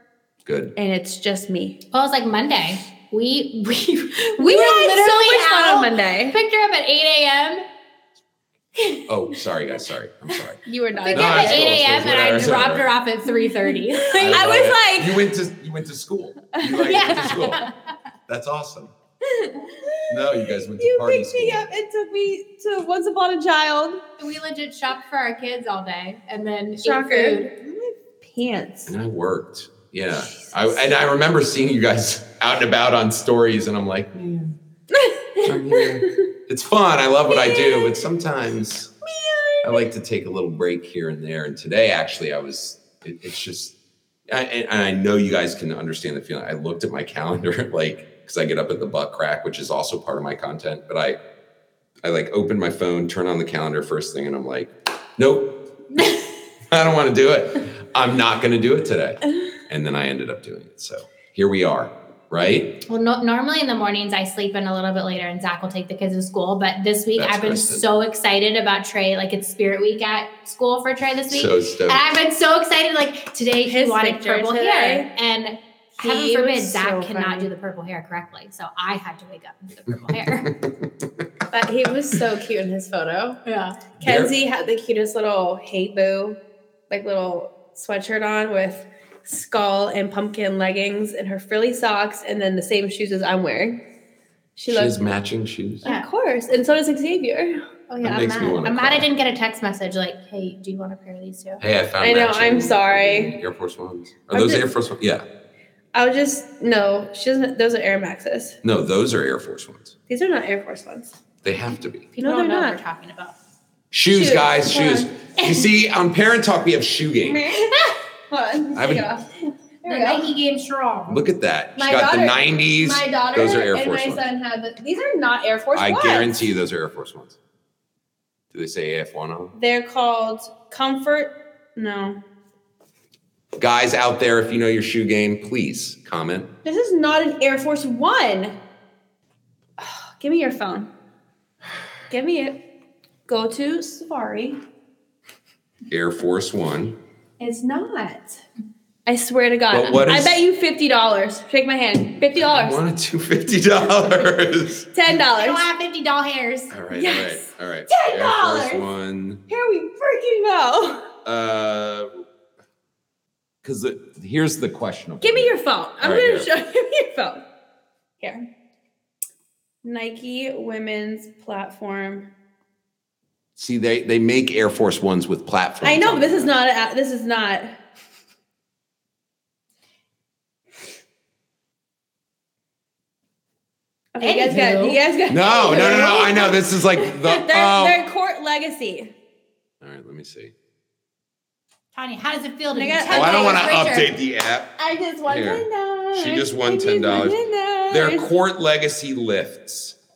Good. and it's just me. well, it's like Monday. We we we, We, were had literally so much fun out. on Monday. Picked her up at eight a.m. Oh, sorry guys. Sorry. I'm sorry. You were not. Picked No, her up it's at cool, eight it's cool, a.m. it's and I whatever, it's dropped whatever. her off at three thirty. I love was it. like- you went to you went to school. You like, went to school. That's awesome. No, you guys went to you party picked me school. up and took me to Once Upon a Child. we legit shopped for our kids all day, and then ate food. Shocker. My pants. And I worked. Yeah. I, and I remember seeing you guys out and about on stories, and I'm like, man, I'm here. It's fun. I love what I do, but sometimes I like to take a little break here and there. And today, actually, I was, it, it's just, I, and and I know you guys can understand the feeling. I looked at my calendar, like, because I get up at the butt crack, which is also part of my content, but I, I like open my phone, turn on the calendar first thing, and I'm like, nope, I don't want to do it. I'm not going to do it today. And then I ended up doing it. So here we are, right? Well, no, normally in the mornings I sleep in a little bit later, and Zach will take the kids to school. But this week That's I've been Kristen. so excited about Trey. Like it's Spirit Week at school for Trey this week. So And stoked. I've been so excited. Like today, he His wanted picture purple today. hair, and Heaven He forbid was so Zach cannot funny. do the purple hair correctly. So I had to wake up and do the purple hair. But he was so cute in his photo. yeah. Kenzie had the cutest little hey boo, like little sweatshirt on with skull and pumpkin leggings and her frilly socks and then the same shoes as I'm wearing. She She has looks matching shoes. Yeah. of course. And so does Xavier. Oh That yeah, I'm makes me mad. wanna I'm mad I cry. didn't get a text message like, hey, do you want a pair of these too? Hey, I found. I know, matching I'm sorry. Air Force Ones. Are I'm those just- Air Force Ones? Yeah. I was just no, she doesn't those are Air Maxes. No, those are Air Force Ones. These are not Air Force ones. They have to be. People No, don't they're know what not. we're talking about. Shoes, Shoes. guys, Come shoes. You see, on Parent Talk, we have shoe game. Hold on, I would- take it off. The we go. Nike game strong. Look at that. She My got the daughter- 90s. My daughter those are Air and Force my Ones. son have the, these are not Air Force I ones. guarantee you those are Air Force Ones. Do they say AF1 on them? They're called comfort. No. Guys out there, if you know your shoe game, please comment. This is not an Air Force One. Ugh, give me your phone. Give me it. Go to Safari. Air Force One. It's not. I swear to God. But what I is- bet you fifty dollars. Shake my hand. Fifty I dollars. wanted to fifty dollars. Ten I don't dollars. have fifty doll hairs. All right, Yes. all right, all right. $10. Air Force One. Here we freaking go. Uh, because here's the question. Give me your phone. I'm All right, gonna here. show give me your phone. Here. Nike women's platform. See, they they make Air Force Ones with platforms. I know on but this them. is not a, this is not. Okay, you guys got you guys got No, no, no, no. I know this is like the. they're, oh. they're court legacy. All right, let me see. Tanya, how does it feel to They be got- Oh, I don't Okay, want to it's richer. update the app. I just won Here. ten dollars. She just won $10. Their court legacy lifts.